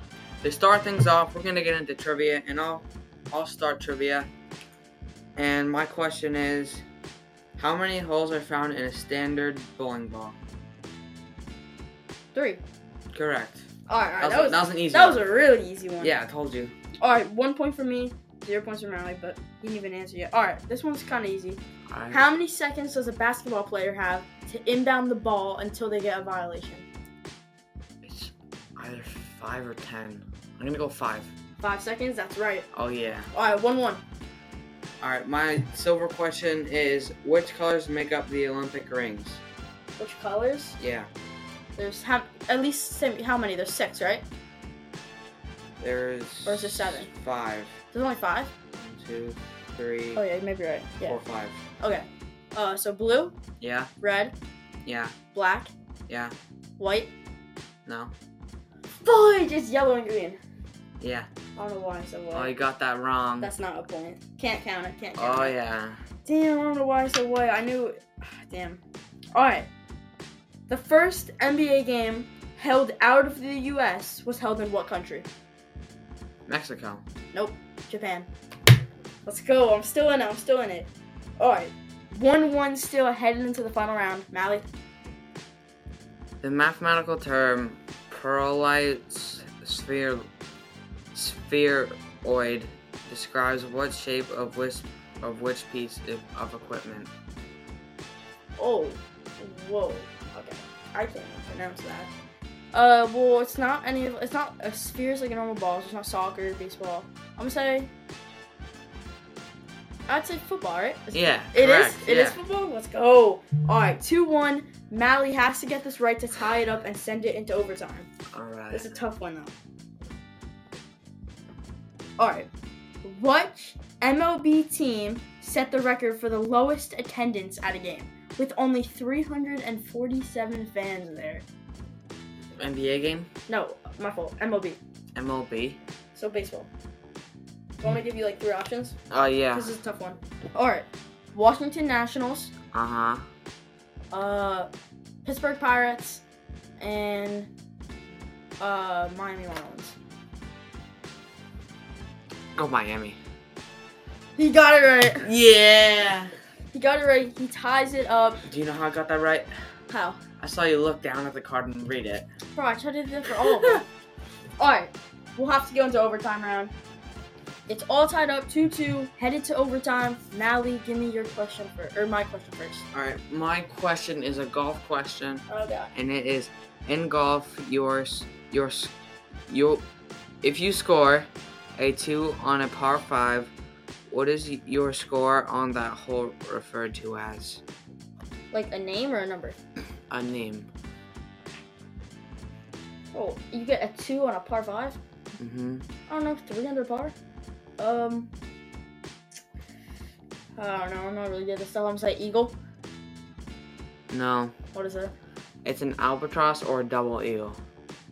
To start things off, we're gonna get into trivia, and I'll I'll start trivia. And my question is, how many holes are found in a standard bowling ball? Three. Correct. All right, all right, That was, that was an easy. that was one. a really easy one. yeah, I told you. All right, one point for me, zero points for Mally, but he didn't even answer yet. All right, this one's kind of easy. All right. How many seconds does a basketball player have to inbound the ball until they get a violation? It's either five or ten. I'm gonna go five. Five seconds. That's right. Oh yeah. All right, one one. All right. My silver question is, which colors make up the Olympic rings? Which colors? Yeah, There's how, at least same, how many? There's six, right? there's. Or is it seven? Five, There's only five. one, two, three, Oh yeah, you may be right. Yeah. four, five. Okay. Uh, so blue, Yeah, red, yeah, black, yeah. white. No. Fudge! It's yellow and green. Yeah. I don't know why I said Oh, you white. got that wrong. That's not a point. Can't count it. Can't count Oh it. yeah. Damn, I don't know why I said white. I knew. Damn. All right. The first NBA game held out of the U.S. was held in what country? Mexico. Nope. Japan. Let's go. I'm still in it. I'm still in it. All right. One-one still headed into the final round. Mally. The mathematical term perlite sphere spheroid describes what shape of which of which piece i- of equipment. Oh, whoa. Okay, I can't even pronounce that. Uh, well, it's not any of it's not a spheres like a normal ball. It's not soccer, baseball. I'm gonna say, I'd say football, right? Is it- Yeah. It is. correct. It is yeah. football. Let's go. All right, two one. Mally has to get this right to tie it up and send it into overtime. All right. It's a tough one though. All right. Which MLB team set the record for the lowest attendance at a game with only 347 fans there? NBA game. No, my fault. MLB. MLB. So baseball. Want me to give you like three options? Oh yeah. This is a tough one. All right. Washington Nationals, Uh huh. uh, Pittsburgh Pirates, and uh, Miami Marlins. Go Miami. He got it right. Yeah. He got it right. He ties it up. Do you know how I got that right? How? I saw you look down at the card and read it. Bro, I tried to do that for all of them. Alright, we'll have to go into overtime round. It's all tied up, 2 2, headed to overtime. Mally, give me your question first, or my question first. All right. My question is a golf question. Oh, God. and it is in golf yours your s- your if you score a 2 on a par 5 what is y- your score on that hole referred to as Like a name or a number? a name Oh, you get a 2 on a par 5? mm-hmm. I don't know, 300 par? Um. I don't know, I'm not really good at this stuff. I'm gonna say Eagle. no What is that? it's an albatross or a double eagle